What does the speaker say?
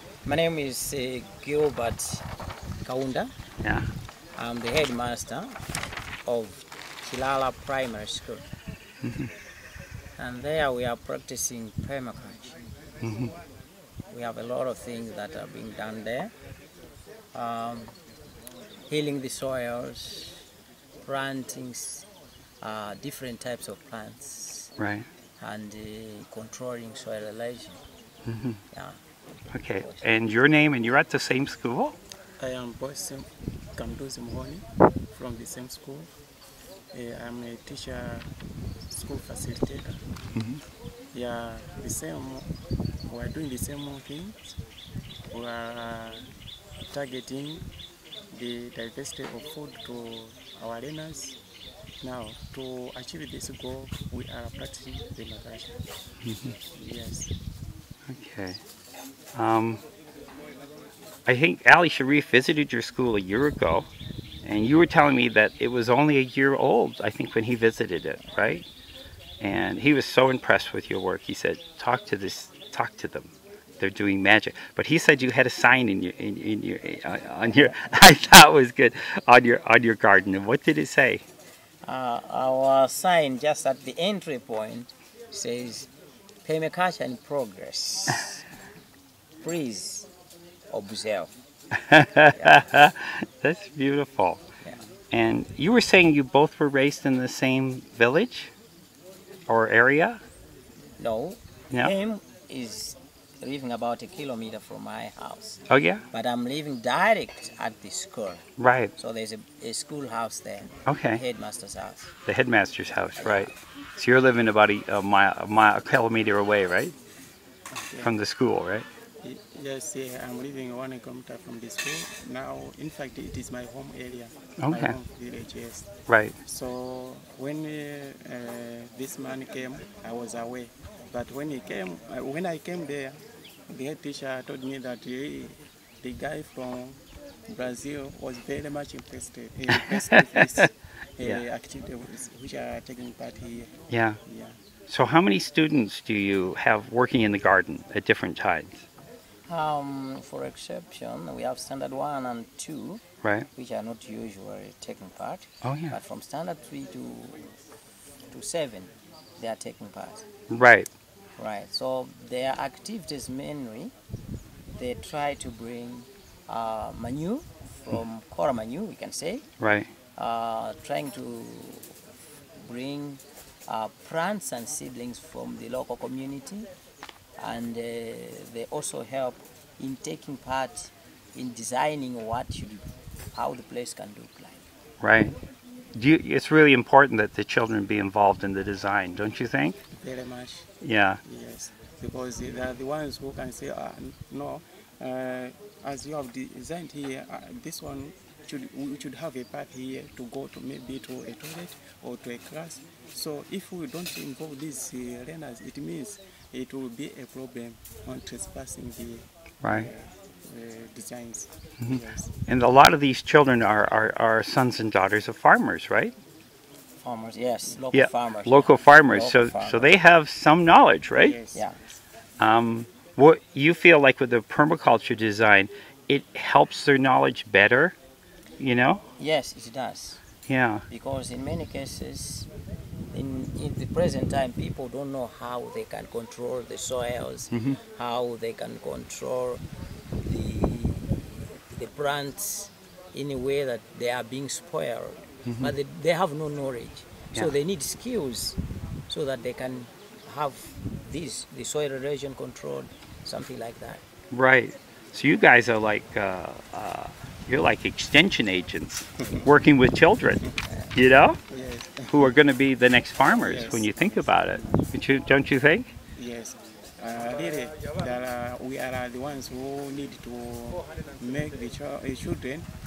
My name is uh, Gilbert Kaunda. Yeah. I'm the headmaster of Kilala Primary School. and there we are practicing permaculture. Mhm. We have a lot of things that are being done there. Um, healing the soils, planting uh, different types of plants, Right. And uh, controlling soil erosion. Mhm. Yeah. Okay. And your name, and you're at the same school? I am Bosim Kamduzi Mohoni from the same school. Uh, I'm a teacher, school facilitator. Mhm. Yeah, the same. We are doing the same things. We are targeting the diversity of food to our learners. Now, to achieve this goal, we are practicing the Makasha. Yes. Okay. Um, I think Ali Sharif visited your school a year ago, and you were telling me that it was only a year old, I think, when he visited it, right? And he was so impressed with your work. He said, "Talk to this, talk to them. They're doing magic." But he said you had a sign in your, in, in your, uh, on your. I thought was good on your on your garden. And what did it say? Uh, our sign just at the entry point says permaculture in progress. Please observe. That's beautiful. Yeah. And you were saying you both were raised in the same village or area? No, No. him is living about a kilometer from my house, Oh yeah. but I'm living direct at the school. Right. So there's a, a schoolhouse there, Okay. headmaster's house. The headmaster's house. Right. So you're living about a, a mile, a mile, a kilometer away, right, from the school, right? Yes, yeah, I'm living one kilometer from the school. Now, in fact, it is my home area, my Okay. home village, yes. Right. So when uh, uh, this man came, I was away. But when he came, uh, when I came there, the head teacher told me that eh, the guy from Brazil was very much impressed, uh, impressed with this uh, Yeah. activities which are taking part here. Yeah. Yeah. So how many students do you have working in the garden at different times? Um, for exception, we have standard one and two, Right. which are not usually taking part. Oh yeah. But from standard three to to seven, they are taking part. Right. Right. So their activities mainly, they try to bring uh, manure from kraal manure, we can say, Right. uh, trying to bring uh, plants and seedlings from the local community, and uh, they also help in taking part in designing what should, how the place can look like. Right. Do you, it's really important that the children be involved in the design, don't you think? Very much. Yeah. Yes, because they are the ones who can say, uh, no, uh, as you have designed here, uh, this one should we should have a path here to go to maybe to a toilet or to a class. So if we don't involve these uh, learners, it means it will be a problem on trespassing the Right. uh, designs. Mhm. Yes. And a lot of these children are, are, are sons and daughters of farmers, right? Farmers, yes, local Yeah, farmers. Local farmers. Local so so they have some knowledge, right? Yes. Yeah. Um, what you feel like with the permaculture design, it helps their knowledge better, you know? Yes, it does. Yeah. because in many cases in, in the present time people don't know how they can control the soils Mhm. how they can control the the plants in a way that they are being spoiled but they, they have no knowledge so they need skills so that they can have this the soil erosion control, something like that Right. So you guys are like, uh, uh, you're like extension agents working with children, you know, Yes. who are going to be the next farmers Yes. when you think about it. Don't you, don't you think? Yes. Uh, really, are, we are the ones who need to make the ch- uh, children